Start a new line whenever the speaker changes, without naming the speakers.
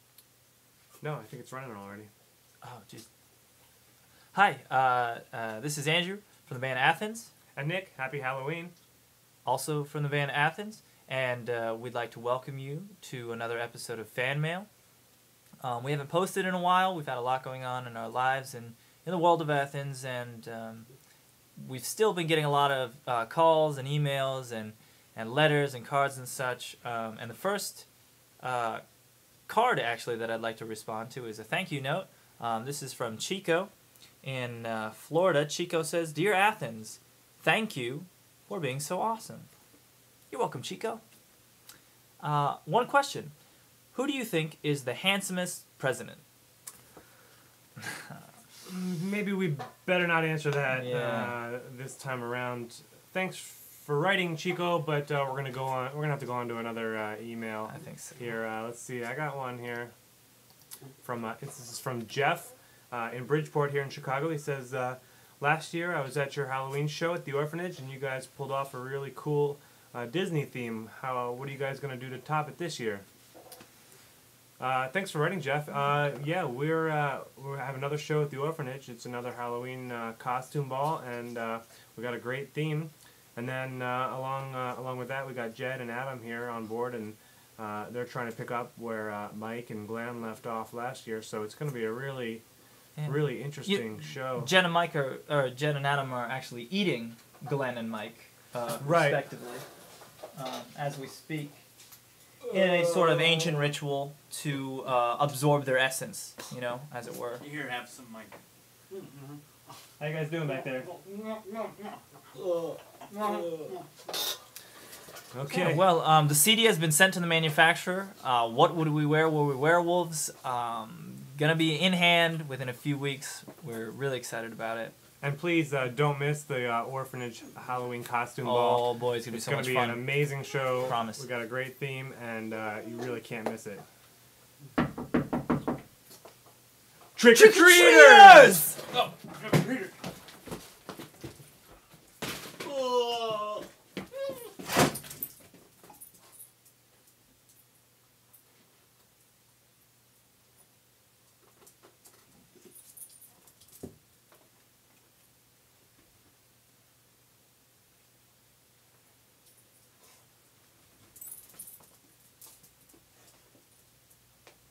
No, I think it's running already.
Oh, jeez. Hi, uh, uh, this is Andrew from the band Athens,
And Nick, happy Halloween.
also from the band Athens, and uh, we'd like to welcome you to another episode of Fan Mail. Um, we haven't posted in a while. We've had a lot going on in our lives and in the world of Athens, and um, we've still been getting a lot of uh, calls and emails and, and letters and cards and such. Um, and the first uh, card, actually, that I'd like to respond to is a thank you note. Um, this is from Chico in uh, Florida. Chico says, Dear Athens, thank you for being so awesome. You're welcome, Chico. Uh, one question Who do you think is the handsomest president?
Maybe we better not answer that
Yeah.
uh, this time around. Thanks for writing, Chico, but uh, we're gonna go on. We're gonna have to go on to another uh, email
I think so.
here. Uh, let's see. I got one here from uh, this is from Jeff uh, in Bridgeport here in Chicago. He says, uh, "Last year I was at your Halloween show at the orphanage, and you guys pulled off a really cool uh, Disney theme. How? What are you guys gonna do to top it this year?" Uh, thanks for writing, Jeff. Uh, yeah, we're uh, we have another show at the orphanage. It's another Halloween uh, costume ball, and uh, we got a great theme. And then uh, along uh, along with that, we got Jed and Adam here on board, and uh, they're trying to pick up where uh, Mike and Glenn left off last year. So it's going to be a really
And
really interesting show.
Jed and Mike are, or Jed and Adam are actually eating Glenn and Mike, uh,
Right.
respectively, um, as we speak, in a sort of ancient ritual to uh, absorb their essence, you know, as it were.
You here have some Mike.
How you guys doing back there? Okay.
Well, um, the CD has been sent to the manufacturer. Uh, what would we wear? Were we werewolves? Um, gonna be in hand within a few weeks. We're really excited about it.
and please uh, don't miss the uh, orphanage Halloween costume ball.
Oh boy, it's gonna be so
going
much
to be
fun.
an amazing show.
Promise.
We got a great theme, and uh, you really can't miss it. Trick or treaters!
Oh, Peter. Oh.